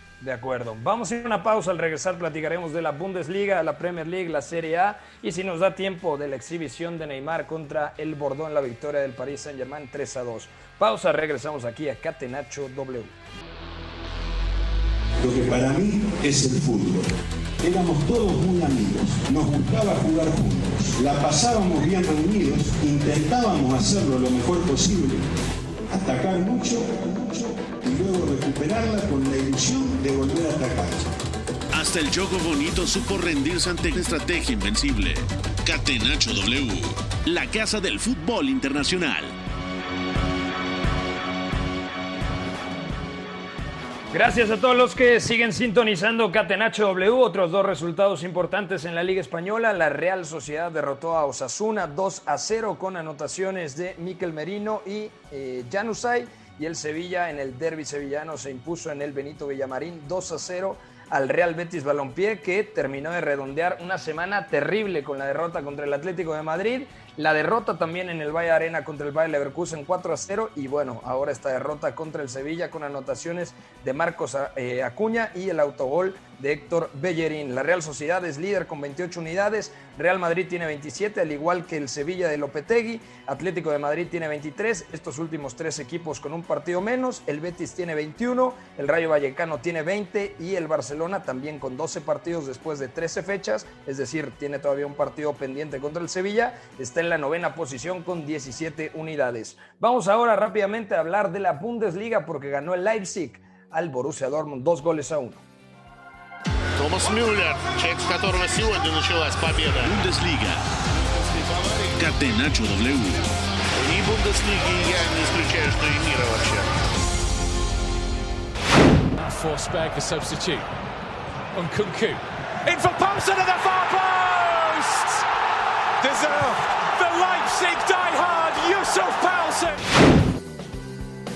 De acuerdo. Vamos a ir a una pausa. Al regresar platicaremos de la Bundesliga, la Premier League, la Serie A y si nos da tiempo de la exhibición de Neymar contra el Bordeaux en la victoria del Paris Saint-Germain 3 a 2. Pausa, regresamos aquí a Catenacho W. Lo que para mí es el fútbol. Éramos todos muy amigos, nos gustaba jugar juntos, la pasábamos bien reunidos, intentábamos hacerlo lo mejor posible, atacar mucho, mucho y luego recuperarla con la ilusión de volver a atacar. Hasta el Choco Bonito supo rendirse ante una estrategia invencible. Catenacho W, la casa del fútbol internacional. Gracias a todos los que siguen sintonizando Catenacho W. Otros dos resultados importantes en la Liga Española. La Real Sociedad derrotó a Osasuna 2 a 0 con anotaciones de Miquel Merino y eh, Janusay y el Sevilla en el derby sevillano se impuso en el Benito Villamarín 2 a 0 al Real Betis Balompié que terminó de redondear una semana terrible con la derrota contra el Atlético de Madrid, la derrota también en el Valle Arena contra el Bayer Leverkusen 4 a 0 y bueno, ahora esta derrota contra el Sevilla con anotaciones de Marcos eh, Acuña y el autogol de Héctor Bellerín. La Real Sociedad es líder con 28 unidades, Real Madrid tiene 27, al igual que el Sevilla de Lopetegui, Atlético de Madrid tiene 23, estos últimos tres equipos con un partido menos, el Betis tiene 21, el Rayo Vallecano tiene 20 y el Barcelona también con 12 partidos después de 13 fechas, es decir, tiene todavía un partido pendiente contra el Sevilla, está en la novena posición con 17 unidades. Vamos ahora rápidamente a hablar de la Bundesliga porque ganó el Leipzig al Borussia Dortmund dos goles a uno. Томас Мюллер, человек, с которого сегодня началась победа. Бундеслига. Catenacho W. И Бундеслиги я не исключаю, что и мира вообще. Forsberg, the substitute. On Kunku. In for Paulson at the far post! Deserve the Leipzig die hard. Yusuf Poulsen.